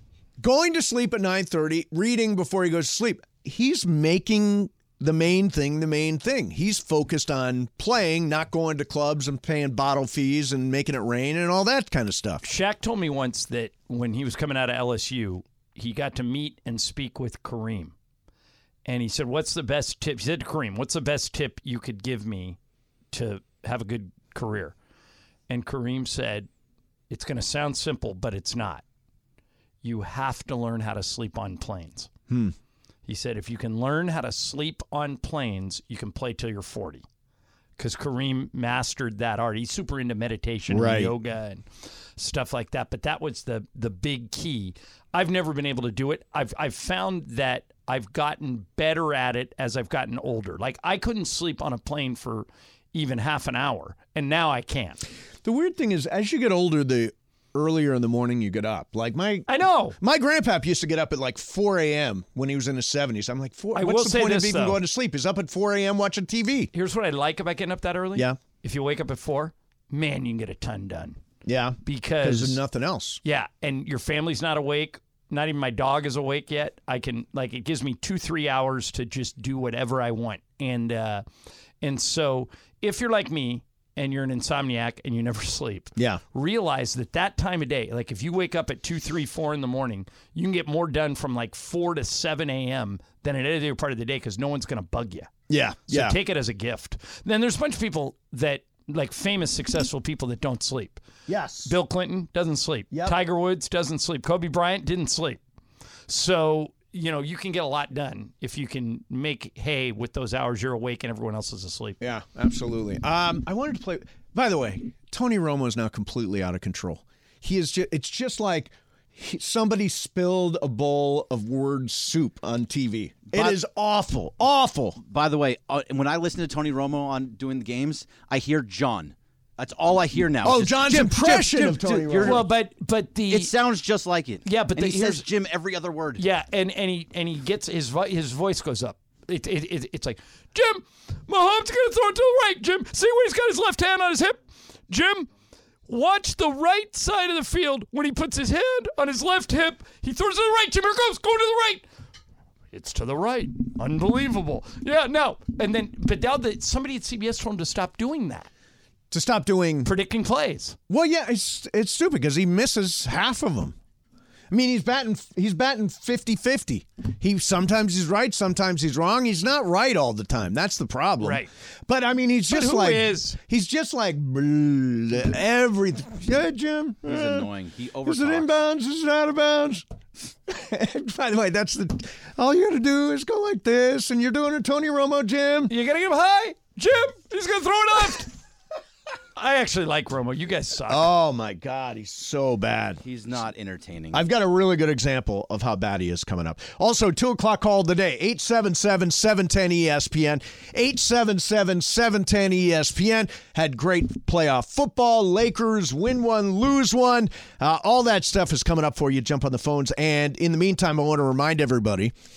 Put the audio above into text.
Going to sleep at nine thirty. Reading before he goes to sleep. He's making the main thing the main thing. He's focused on playing, not going to clubs and paying bottle fees and making it rain and all that kind of stuff. Shaq told me once that when he was coming out of LSU, he got to meet and speak with Kareem. And he said, What's the best tip? He said to Kareem, What's the best tip you could give me to have a good career? And Kareem said, It's going to sound simple, but it's not. You have to learn how to sleep on planes. Hmm. He said, If you can learn how to sleep on planes, you can play till you're 40. Because Kareem mastered that art. He's super into meditation, and Right. yoga, yoga and stuff like that. But that was the the big key. I've never been able to do it. I've I've found that I've gotten better at it as I've gotten older. Like I couldn't sleep on a plane for even half an hour, and now I can. The weird thing is, as you get older, the earlier in the morning you get up. Like my, I know my grandpap used to get up at like 4 a.m. when he was in his 70s. I'm like, four, I will what's the say point this, of even though. going to sleep? He's up at 4 a.m. watching TV. Here's what I like about getting up that early. Yeah. If you wake up at four, man, you can get a ton done. Yeah, Because- there's nothing else. Yeah, and your family's not awake. Not even my dog is awake yet. I can like it gives me two three hours to just do whatever I want. And uh, and so if you're like me and you're an insomniac and you never sleep, Yeah. realize that that time of day, like if you wake up at two three four in the morning, you can get more done from like four to seven a.m. than at any other part of the day because no one's gonna bug you. Yeah, So yeah. take it as a gift. Then there's a bunch of people that like famous successful people that don't sleep. Yes. Bill Clinton doesn't sleep. Tiger Woods doesn't sleep. Kobe Bryant didn't sleep. So, you know, you can get a lot done if you can make hay with those hours you're awake and everyone else is asleep. Yeah, absolutely. Um, I wanted to play. By the way, Tony Romo is now completely out of control. He is. Just, it's just like he, somebody spilled a bowl of word soup on TV. it is awful, awful. By the way, uh, when I listen to Tony Romo on doing the games, I hear John. That's all I hear now. Oh, Just, John's "Jim, impression Jim, of Jim, Tony Jim." Romo. You're- Well, but but the it sounds just like it. Yeah, but And the- he says here's- Jim every other word. Yeah, and and he and he gets his vo- his voice goes up. It, it, it it's like Jim, Mahomes gonna throw it to the right. Jim, see where he's got his left hand on his hip. Jim, watch the right side of the field when he puts his hand on his left hip. He throws it to the right. Jim, here it goes. Go to the right. It's to the right. Unbelievable. Yeah, no. And then, but now that somebody at CBS told him to stop doing that. To stop doing predicting plays. Well, yeah, it's it's stupid because he misses half of them. I mean, he's batting he's batting 50-50. He sometimes he's right, sometimes he's wrong. He's not right all the time. That's the problem. Right. But I mean, he's But just who like is? he's just like bleh, everything. Yeah, Jim. He's uh, annoying. He Is it overtalks. inbounds? Is it out of bounds? By the way, that's the all you got to do is go like this, and you're doing a Tony Romo, Jim. You gotta give him high, Jim. He's gonna throw it left. I actually like Romo. You guys suck. Oh my God, he's so bad. He's not entertaining. I've got a really good example of how bad he is coming up. Also, 2 o'clock call of the day, E 877-710-ESPN, E 877-710-ESPN. Had great playoff football, Lakers, win one, lose one. Uh, all that stuff is coming up for you. Jump on the phones. And in the meantime, I want to remind everybody